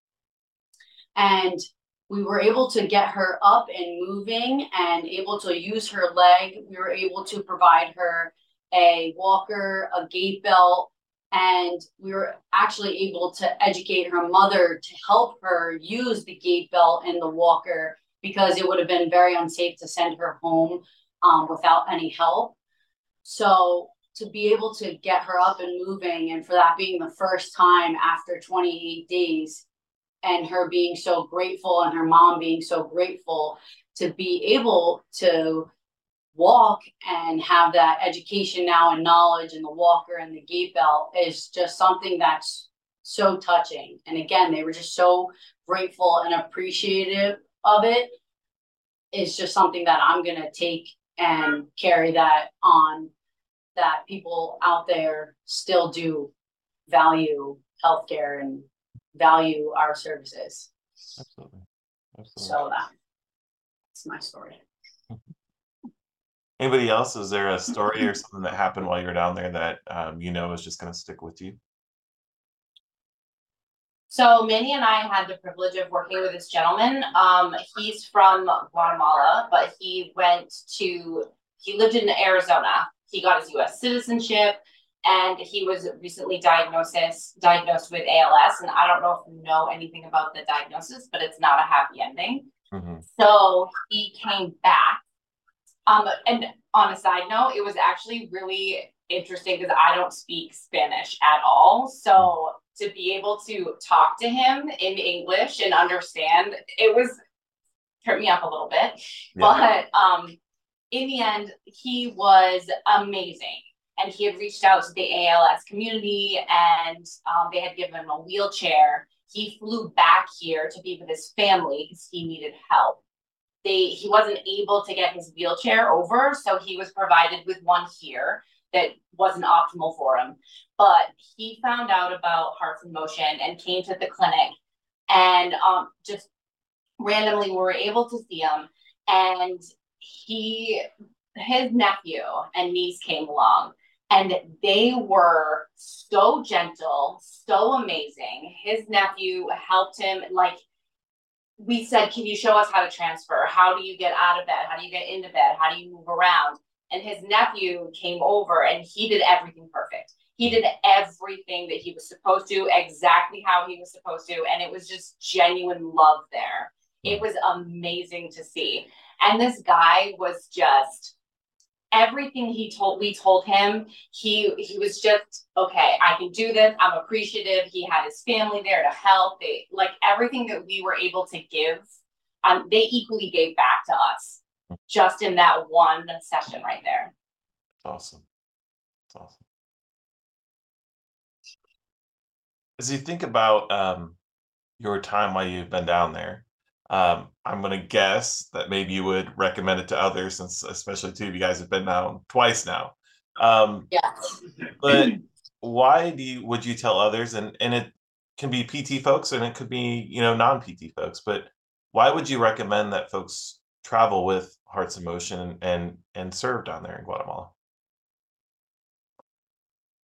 And we were able to get her up and moving and able to use her leg. We were able to provide her a walker, a gait belt, and we were actually able to educate her mother to help her use the gait belt and the walker because it would have been very unsafe to send her home um, without any help. So to be able to get her up and moving and for that being the first time after 28 days and her being so grateful and her mom being so grateful to be able to walk and have that education now and knowledge and the walker and the gait belt is just something that's so touching. And again they were just so grateful and appreciative of it. It's just something that i'm going to take and carry that on that people out there still do value healthcare and value our services. Absolutely. Absolutely. So that, that's my story. Anybody else? Is there a story or something that happened while you were down there that um, you know is just going to stick with you? So Manny and I had the privilege of working with this gentleman. Um, he's from Guatemala, but he went to he lived in Arizona he got his U.S. citizenship, and he was recently diagnosis diagnosed with ALS. And I don't know if you know anything about the diagnosis, but it's not a happy ending. Mm-hmm. So he came back. Um, and on a side note, it was actually really interesting because I don't speak Spanish at all. So to be able to talk to him in English and understand, it was hurt me up a little bit. Yeah. But um, in the end, he was amazing. And he had reached out to the ALS community and um, they had given him a wheelchair. He flew back here to be with his family because he needed help. They, he wasn't able to get his wheelchair over, so he was provided with one here that wasn't optimal for him. But he found out about Hearts in Motion and came to the clinic and um, just randomly we were able to see him. And he his nephew and niece came along and they were so gentle, so amazing. His nephew helped him like we said, Can you show us how to transfer? How do you get out of bed? How do you get into bed? How do you move around? And his nephew came over and he did everything perfect. He did everything that he was supposed to, exactly how he was supposed to. And it was just genuine love there. It hmm. was amazing to see. And this guy was just everything he told we told him he he was just okay i can do this i'm appreciative he had his family there to help they like everything that we were able to give um they equally gave back to us just in that one session right there. Awesome. That's awesome. As you think about um, your time while you've been down there, um, I'm going to guess that maybe you would recommend it to others, since especially two of you guys have been down twice now. Um, Yeah. but why do you would you tell others? And and it can be PT folks, and it could be you know non PT folks. But why would you recommend that folks travel with Hearts in Motion and and, and serve down there in Guatemala?